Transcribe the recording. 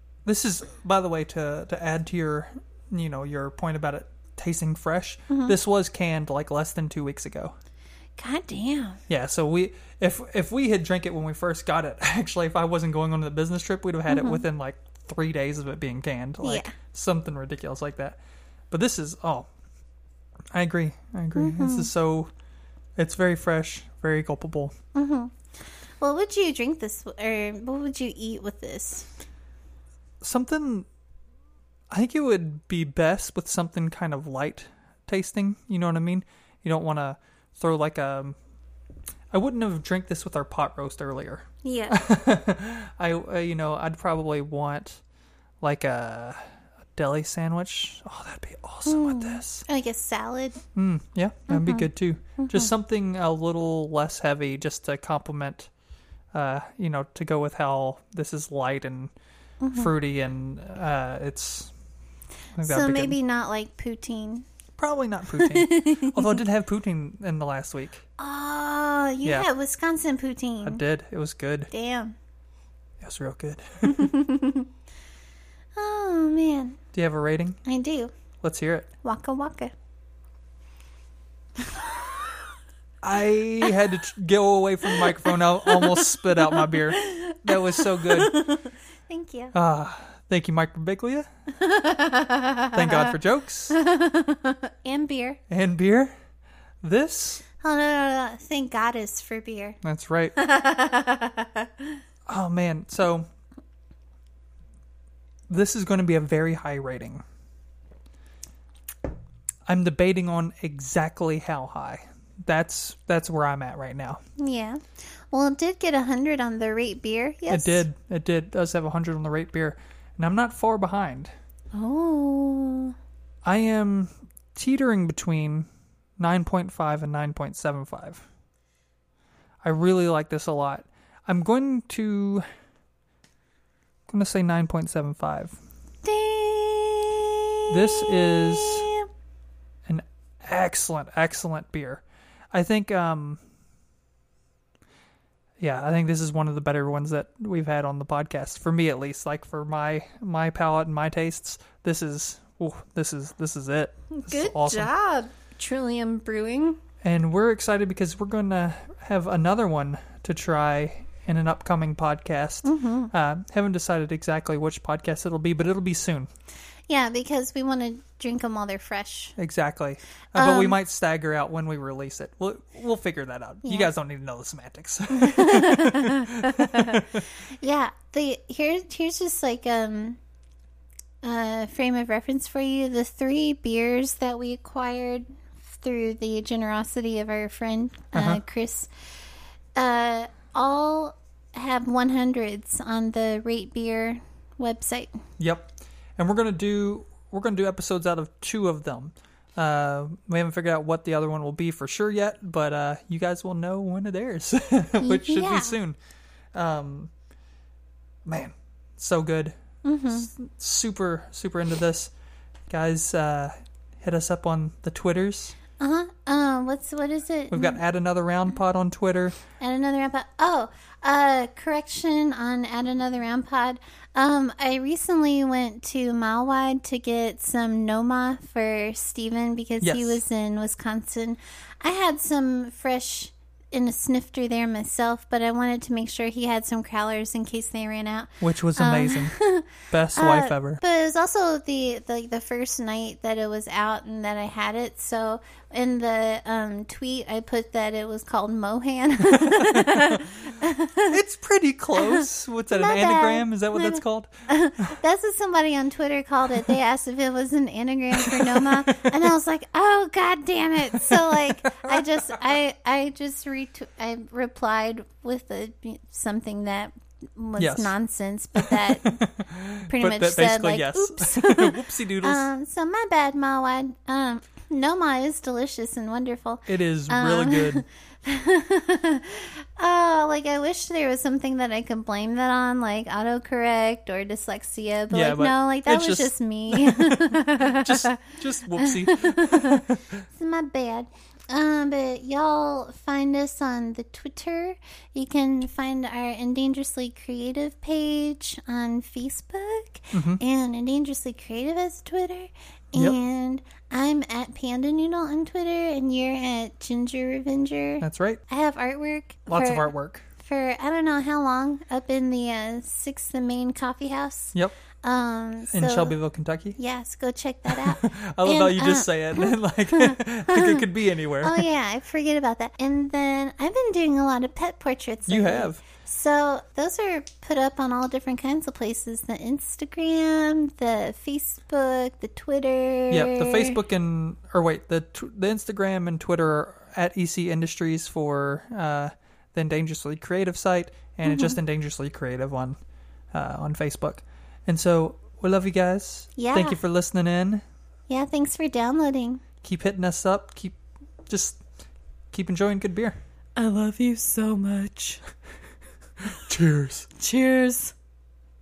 This is by the way to to add to your you know your point about it tasting fresh. This was canned like less than 2 weeks ago. God damn. Yeah, so we if if we had drank it when we first got it, actually if I wasn't going on the business trip, we'd have had it within like 3 days of it being canned, like Yeah. something ridiculous like that. But this is oh I agree. I agree. This is so it's very fresh, very gulpable. What would you drink this, or what would you eat with this? something I think it would be best with something kind of light tasting, you know what I mean? You don't want to throw like a I wouldn't have drank this with our pot roast earlier. Yeah. I uh, you know, I'd probably want like a deli sandwich. Oh, that'd be awesome with this. like a salad. Mm, yeah, that'd Mm-hmm. be good too. Just something a little less heavy, just to complement, uh, you know, to go with how this is light and Mm-hmm. fruity, and uh, it's. I think that'd So be good. maybe not like poutine. probably not poutine. Although I did have poutine in the last week. Oh, you Yeah. had Wisconsin I poutine. did. It was good. Damn. It was real good. Oh, man. Do you have a rating? I do. Let's hear it. Waka waka. I had to tr- go away from the microphone. I almost spit out my beer. That was so good. Thank you. Ah, thank you, Mike Birbiglia. Thank God for jokes. and beer. and beer. This, Oh, no, no, no. Thank goddess for beer. that's right. oh man, so this is going to be a very high rating. I'm debating on exactly how high. That's that's where I'm at right now. Yeah. Well, it did get 100 on the rate beer. Yes. It did. It did. It does have 100 on the rate beer, and I'm not far behind. Oh. I am teetering between 9.5 and 9.75. I really like this a lot. I'm going to I'm going to say 9.75. Damn. This is an excellent excellent beer. I think um yeah, I think this is one of the better ones that we've had on the podcast for me at least, like for my my palate and my tastes. This is ooh, this is this is it. This is Good awesome. job, Trillium Brewing. And we're excited because we're going to have another one to try in an upcoming podcast. Uh, haven't decided exactly which podcast it'll be, but it'll be soon. Yeah, because we want to drink them while they're fresh. Exactly. Uh, but we might stagger out when we release it. We'll, we'll figure that out. You guys don't need to know the semantics. Yeah, the here here's just like um a frame of reference for you. The three beers that we acquired through the generosity of our friend uh, Uh-huh. Chris, uh, all have 100s on the Rate Beer website. Yep. And we're gonna do we're gonna do episodes out of two of them. Uh, we haven't figured out what the other one will be for sure yet, but uh, you guys will know when it airs, which should Yeah. be soon. Um, man, so good. Mm-hmm. S- super super into this, guys. Uh, hit us up on the twitters. Uh huh. Uh, what's what is it? Uh-huh. We've got add another round pod on Twitter. Add another round pod. Oh, uh, correction on add another round pod. Um, I recently went to Milewide to get some Noma for Steven because Yes. he was in Wisconsin. I had some fresh in a snifter there myself, but I wanted to make sure he had some crowlers in case they ran out. which was amazing. Best wife Um, Uh, ever. But it was also the, the like the first night that it was out and that I had it. So in the um, tweet, I put that it was called Mohan. It's pretty close. What's that? An Not bad. anagram? Is that what that's called? That's what somebody on Twitter called it. They asked if it was an anagram for Noma, and I was like, "Oh God damn it!" So like, I just I I just retw- I replied with a, something that was Yes. nonsense, but that pretty But much that said basically like, yes. "Oops." Whoopsie doodles. um, so my bad, Ma. Wad. Um, Noma is delicious and wonderful. it is really um, good. Oh, like I wish there was something that I could blame that on, like autocorrect or dyslexia. But Yeah, like but no, like that it's was just- just me. Just just whoopsie. It's my bad. Um, but y'all find us on the Twitter. You can find our Endangerously Creative page on Facebook and Endangerously Creative as Twitter. Mm-hmm. Yep. And I'm at Panda Noodle on Twitter, and you're at Ginger Revenger. That's right. I have artwork. Lots for, of artwork. for I don't know how long up in the uh, Sixth and Main Coffee House. Yep. Um, In so, Shelbyville, Kentucky. Yes, go check that out. I love how And, you just uh, say it. and, like I think it could be anywhere. oh yeah, I forget about that. And then I've been doing a lot of pet portraits. you lately. have. So those are put up on all different kinds of places: the Instagram, the Facebook, the Twitter. Yep, the Facebook and or wait, the tw- the Instagram and Twitter are at EC Industries for uh, the Endangerously Creative site, and it's Mm-hmm. just Endangerously Creative on uh, on Facebook. And so we love you guys. Yeah. thank you for listening in. Yeah, thanks for downloading. Keep hitting us up. Keep just keep enjoying good beer. I love you so much. Cheers. Cheers.